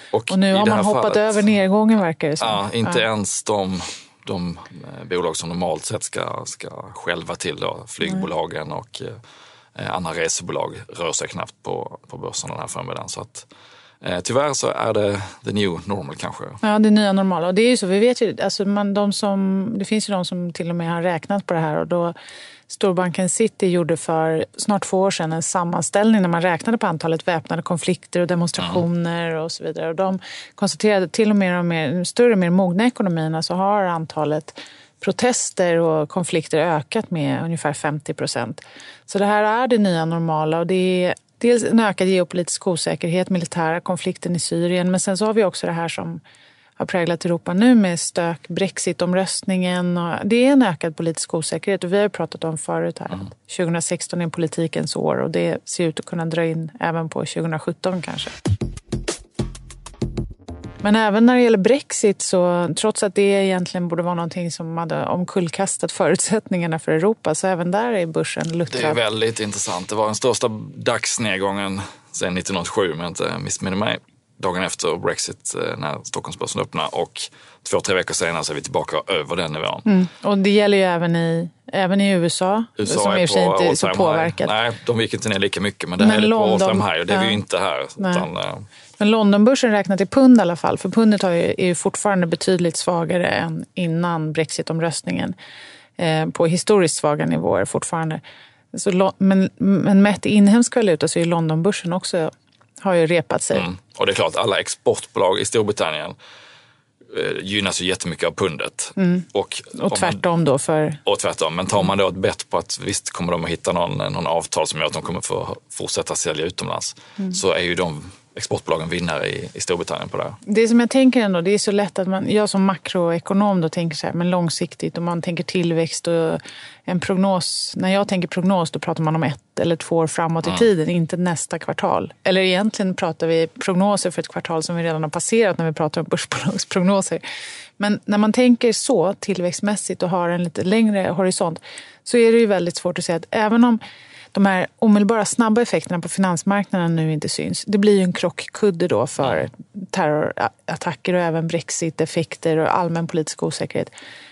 Och, och nu har man hoppat fallet, över nedgången verkar det som. Ja, inte ja. ens de de eh, bolag som normalt sett ska, ska själva till, då, flygbolagen mm. och eh, andra resebolag, rör sig knappt på, på börsen den här förmiddagen. Så att, eh, tyvärr så är det the new normal kanske. Ja, det nya normala. Och det är ju så, vi vet ju, alltså man, de som, det finns ju de som till och med har räknat på det här och då Storbanken City gjorde för snart två år sedan en sammanställning när man räknade på antalet väpnade konflikter och demonstrationer och så vidare. Och de konstaterade att till och med i de mer, större, mer mogna ekonomierna så har antalet protester och konflikter ökat med ungefär 50 procent. Så det här är det nya normala och det är dels en ökad geopolitisk osäkerhet, militära konflikten i Syrien, men sen så har vi också det här som har präglat Europa nu med stök, brexitomröstningen. Och det är en ökad politisk osäkerhet och vi har pratat om förut här. Mm. 2016 är politikens år och det ser ut att kunna dra in även på 2017 kanske. Men även när det gäller Brexit, så trots att det egentligen borde vara någonting som hade omkullkastat förutsättningarna för Europa, så även där är börsen luttrad. Det är väldigt intressant. Det var den största dagsnedgången sedan 1907 om jag inte missminner mig dagen efter Brexit eh, när Stockholmsbörsen öppnar och två, tre veckor senare så är vi tillbaka över den nivån. Mm. Och det gäller ju även i, även i USA, USA som i och för sig inte är så påverkat. Nej, de gick inte ner lika mycket men det men här är London, på all time high och det är ja. vi ju inte här. Utan, uh... men Londonbörsen räknat i pund i alla fall, för pundet är ju fortfarande betydligt svagare än innan Brexitomröstningen. Eh, på historiskt svaga nivåer fortfarande. Så, men, men mätt i inhemsk valuta så är Londonbörsen också har ju repat sig. Mm. Och det är klart, alla exportbolag i Storbritannien eh, gynnas ju jättemycket av pundet. Mm. Och, och tvärtom man, då för... Och tvärtom. Men tar man då ett bett på att visst kommer de att hitta någon, någon avtal som gör att de kommer få fortsätta sälja utomlands mm. så är ju de exportbolagen vinnare i, i Storbritannien på det här. Det som jag tänker ändå, det är så lätt att man, jag som makroekonom då tänker så här, men långsiktigt och man tänker tillväxt och en prognos. När jag tänker prognos då pratar man om ett eller två år framåt mm. i tiden, inte nästa kvartal. Eller egentligen pratar vi prognoser för ett kvartal som vi redan har passerat när vi pratar om börsbolagsprognoser. Men när man tänker så tillväxtmässigt och har en lite längre horisont så är det ju väldigt svårt att säga att även om de här omedelbara snabba effekterna på finansmarknaden nu inte syns. Det blir ju en krockkudde då för terrorattacker och även brexit-effekter och allmän politisk osäkerhet.